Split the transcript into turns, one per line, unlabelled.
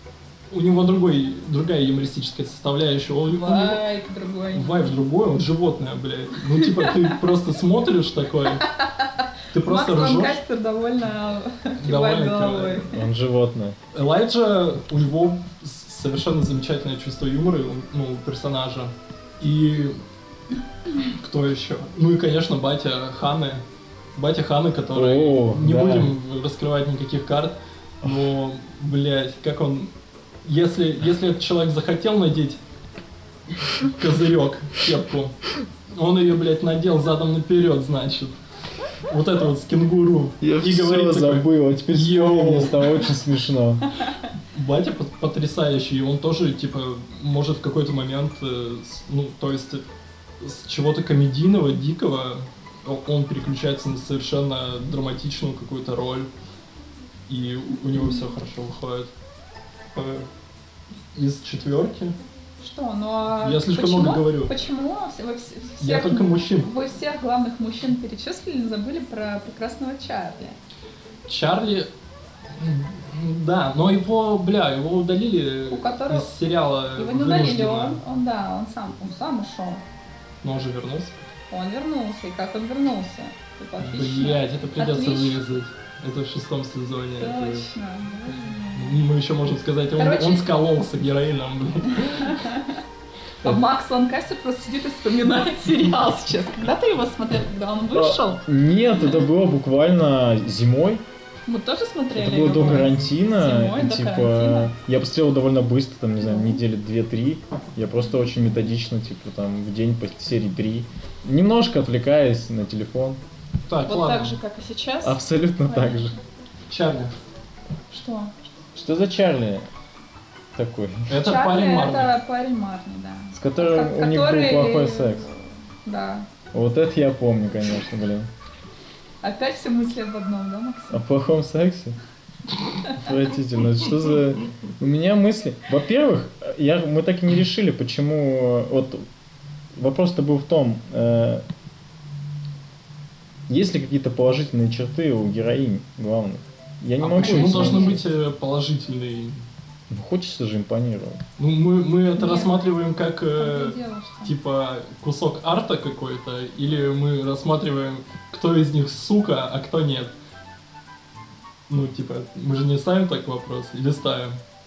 у него другой, другая юмористическая составляющая. Он, у него-
Вайб другой.
Вайб другой, он животное, блядь. Ну, типа, ты просто смотришь такой, ты просто
Макс
ржешь.
Ланкастер довольно
Довольно
головой.
Он животное.
Элайджа, у него совершенно замечательное чувство юмора, ну, у персонажа. И кто еще? Ну и, конечно, батя Ханы. Батя Ханы, который...
О,
не
да.
будем раскрывать никаких карт, но, блядь, как он... Если, если этот человек захотел надеть козырек, кепку, он ее, блядь, надел задом наперед, значит. Вот это вот с кенгуру.
Я
и
все
говорит такой,
забыл, а теперь мне стало очень смешно.
Батя пот- потрясающий, он тоже, типа, может в какой-то момент, э, ну, то есть, э, с чего-то комедийного, дикого, он переключается на совершенно драматичную какую-то роль, и у- него все хорошо выходит. Э, Из четверки
Что, ну а
Я слишком
почему,
много говорю.
Почему вы все- всех,
я только мужчин.
вы всех главных мужчин перечислили, но забыли про прекрасного Чарли?
Чарли, да, но его, бля, его удалили
У которого-
из сериала.
Его не удалили, он, он, да, он сам, он сам ушел.
Но он же вернулся.
Он вернулся, и как он вернулся? Это.
Блять, это придется
Отлично.
вырезать. Это в шестом сезоне. это-
Точно. мой.
Мы еще можем сказать, он,
Короче-
он скололся героином, блин.
А Макс Ланкастер просто сидит и вспоминает сериал сейчас. Когда ты его смотрел, когда он вышел?
А, Нет, это было буквально зимой.
Мы тоже смотрели
Это было до карантина.
Зимой, до
типа,
карантина.
я посмотрел довольно быстро, там, не знаю, недели две-три. Я просто очень методично, типа, там, в день по серии три. Немножко отвлекаясь на телефон.
Так,
Вот
ладно.
так же, как и сейчас.
Абсолютно так же.
Чарли.
Что?
Что за Чарли такой?
Это
Чарли
парень Марни.
Это парень Марни, да.
С которым
Ко-
у них был плохой секс.
Да.
Вот это я помню, конечно, блин.
Опять все мысли об одном, да, Максим?
О плохом сексе? Отвратительно. Что за... У меня мысли... Во-первых, я... мы так и не решили, почему... Вот вопрос-то был в том, э, есть ли какие-то положительные черты у героинь главных? Я не
А
могу
почему должны быть э, положительные?
Ну, хочется же импонировать.
Ну, мы, мы это
Нет.
рассматриваем как э, типа кусок арта какой-то, или мы рассматриваем, кто из них сука, а кто нет. Ну, типа, мы же не ставим так вопрос, или ставим?